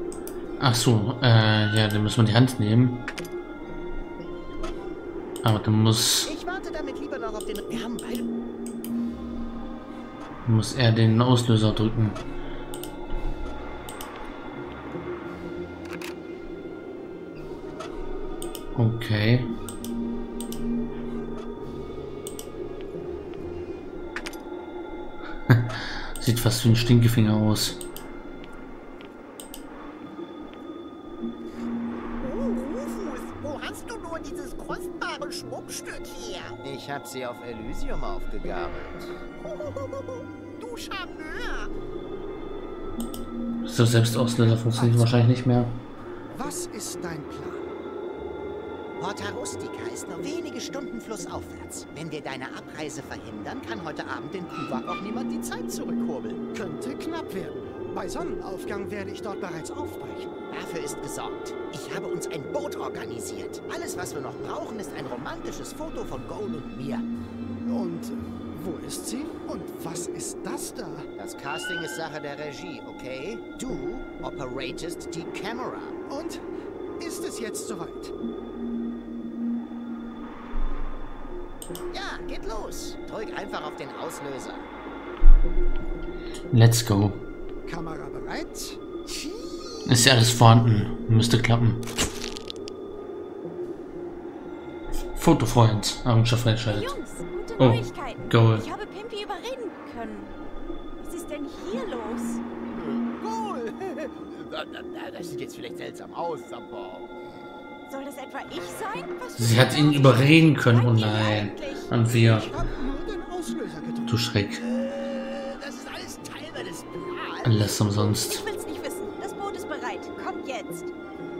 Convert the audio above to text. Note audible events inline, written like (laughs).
Ach so, äh, ja, dann müssen wir die Hand nehmen. Aber dann muss, Ich warte damit lieber noch auf den... Wir haben beide... muss er den Auslöser drücken. Okay. Sieht fast wie ein Stinkefinger aus. Oh, Rufus, wo hast du nur dieses kostbare Schmuckstück her? Ich habe sie auf Elysium aufgegabelt. Du Charmeur! So Selbstauslöser funktioniert wahrscheinlich nicht mehr. Was ist dein Plan? Porta Rustica ist nur wenige Stunden flussaufwärts. Wenn wir deine Abreise verhindern, kann heute Abend in Kuwak auch niemand die Zeit zurückkurbeln. Könnte knapp werden. Bei Sonnenaufgang werde ich dort bereits aufbrechen. Dafür ist gesorgt. Ich habe uns ein Boot organisiert. Alles, was wir noch brauchen, ist ein romantisches Foto von Gold und mir. Und äh, wo ist sie? Und was ist das da? Das Casting ist Sache der Regie, okay? Du operatest die Kamera. Und ist es jetzt soweit? Ja, geht los. Drück einfach auf den Auslöser. Let's go. Kamera bereit? Ist ja alles vorhanden. Müsste klappen. Fotofreund. Jungs, gute Oh, Neuigkeiten. Goal. Ich habe Pimpy überreden können. Was ist denn hier los? Cool. (laughs) Das sieht jetzt vielleicht seltsam aus, aber... Soll das etwa ich sein? Was Sie hat ihn überreden können. Oh nein. Und wir. Du Schreck. Äh. Alles umsonst. Ich will's nicht wissen. Das Boot ist bereit. Kommt jetzt.